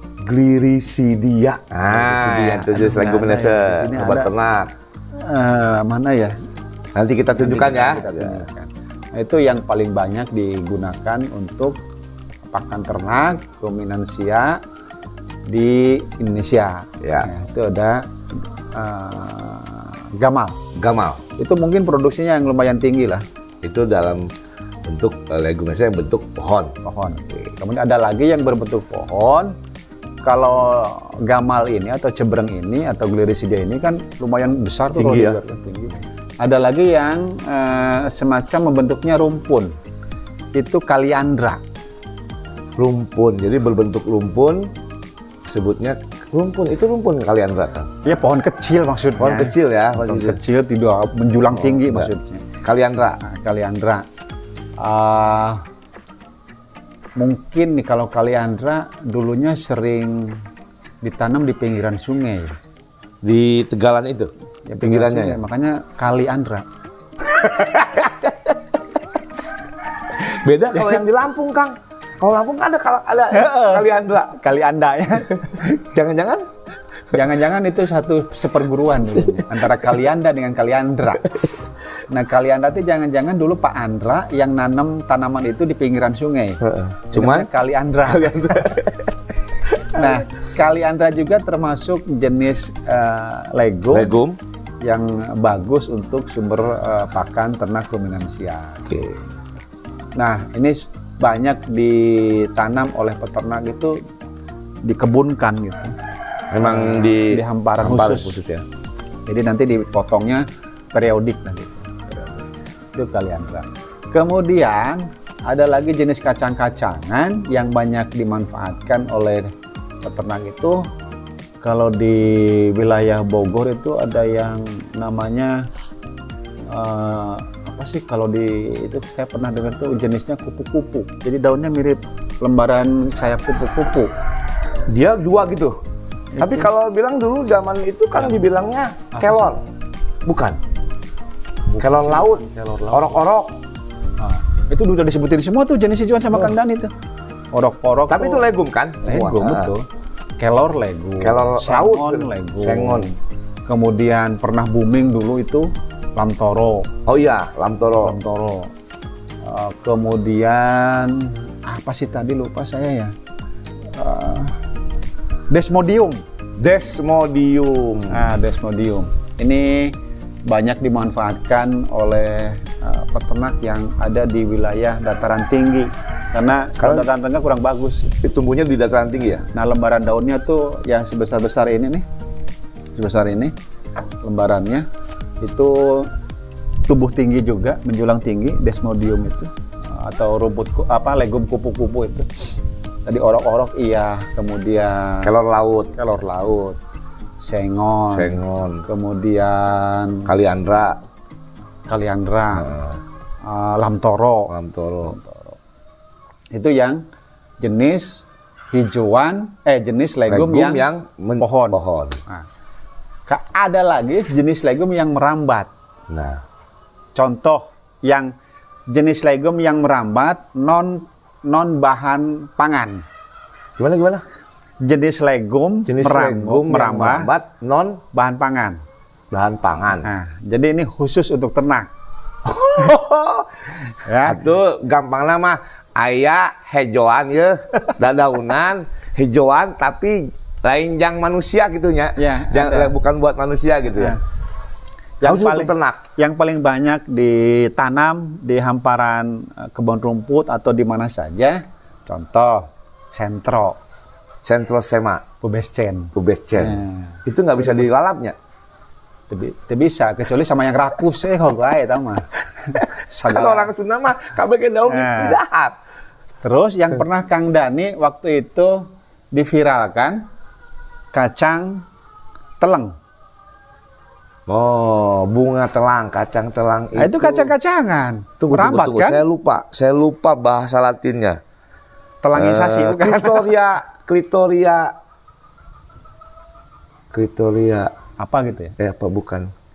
Glirisidia. Glirisidia. Ah, itu jenis Aduh, nggak ada ya. leguminase, Ini obat ada. ternak. Eh, mana ya? Nanti kita tunjukkan ya. Kita tunjukkan. Nah, itu yang paling banyak digunakan untuk pakan ternak dominansia di Indonesia. Ya. Nah, itu ada eh, gamal. Gamal. Itu mungkin produksinya yang lumayan tinggi lah Itu dalam bentuk eh, leguminase yang bentuk pohon. pohon. Kemudian ada lagi yang berbentuk pohon. Kalau gamal ini atau cebreng ini atau glirisidia ini kan lumayan besar tuh Tinggi kalau dilihat, kan? tinggi. ya? Ada lagi yang eh, semacam membentuknya rumpun. Itu kaliandra. Rumpun. Jadi berbentuk rumpun sebutnya rumpun. Itu rumpun kalian Kang. Ya pohon kecil maksudnya. Pohon kecil ya, pohon Pohon kecil. kecil tidak menjulang tinggi enggak. maksudnya. Kaliandra. Nah, kaliandra. Eh, mungkin nih kalau kaliandra dulunya sering ditanam di pinggiran sungai. di Tegalan itu Ya, pinggirannya ya sungai, Makanya kali Andra. beda kalau yang di Lampung Kang kalau Lampung kan ada kal ada Heeh. Kaliandra Kali Anda ya. jangan-jangan Jangan-jangan itu satu seperguruan dulunya, antara kali Anda dengan kali Andra. Nah, kali Anda itu jangan-jangan dulu Pak Andra yang nanam tanaman itu di pinggiran sungai. Heeh. cuman Namanya kali Andra. Kaliandra Nah, kali Andra juga termasuk jenis eh, lego legum yang bagus untuk sumber eh, pakan ternak ruminansia. oke Nah, ini s- banyak ditanam oleh peternak itu dikebunkan gitu. memang di, Di hamparan khusus. ya Jadi nanti dipotongnya periodik nanti. Itu kalian Pak. Kemudian ada lagi jenis kacang-kacangan yang banyak dimanfaatkan oleh peternak itu kalau di wilayah Bogor itu ada yang namanya eh, apa sih kalau di itu saya pernah dengar tuh jenisnya kupu-kupu. Jadi daunnya mirip lembaran sayap kupu-kupu. dia dua gitu tapi kalau bilang dulu zaman itu kan dibilangnya kelon bukan kelon laut Kelon laut. orok-orok Ah, itu udah disebutin semua tuh jenis hijauan sama Kang Dan itu. Orok-orok. Oh. tapi itu tuh legum kan semua legum Heeh. betul. Kelor lego, Kelor sengon laut, lego. sengon. Kemudian pernah booming dulu itu lamtoro, oh iya lamtoro lamtoro. Eh, kemudian apa sih tadi lupa saya ya. Eh, Desmodium. desmodium Ah, Desmodium. Ini banyak dimanfaatkan oleh eh, peternak yang ada di wilayah dataran tinggi karena kalau Karena- dataran tengah kurang bagus. tumbuhnya di dataran tinggi ya Nah, lembaran daunnya tuh yang sebesar-besar ini nih. Sebesar ini lembarannya itu tubuh tinggi juga, menjulang tinggi Desmodium itu atau rumput ku- apa legum kupu-kupu itu. Tadi orok-orok iya, kemudian kelon laut kelor laut, Ah. sengon, sengon kemudian Kaliandra, kaliandra, eh, eh, lamtoro. kolam toro. Itu yang jenis hijauan eh jenis legum, Legum yang yang men- pohon. pohon. Nah, ka- ada lagi jenis legum yang merambat. Nah, Contoh yang jenis legum yang merambat non non bahan pangan. gimana gimana? Jenis legum Jenis meram- legum yang merambat merambat non bahan pangan. bahan pangan. Nah, jadi ini khusus untuk ternak. Ah. ya, Itu gampang nama aya hejoan ya, dadaunan hejoan tapi lain yang manusia gitu ya. Ya, Yang- ada. bukan buat manusia gitu Ya. ya. Yang Yang untuk paling- ternak. yang paling banyak ditanam di hamparan eh, kebun rumput atau di mana saja. Contoh sentro, Sentrosema, pubescen. ubescen. Nah. Itu nggak bisa dilalapnya. Tidak bisa, kecuali sama yang rakus eh kok gue tau mah. Kalau Segala. orang Sunda mah kabeh daun Nah. didahat. Terus yang pernah Kang Dani waktu itu diviralkan kacang teleng. Oh, bunga telang, kacang telang itu. Nah, itu kacang-kacangan. Tunggu, tunggu, Merambat tunggu. kan? Saya lupa, saya lupa bahasa Latinnya. Telangisasi Eh, bukan? Clitoria, clitoria, clitoria. Apa gitu ya? Eh apa bukan?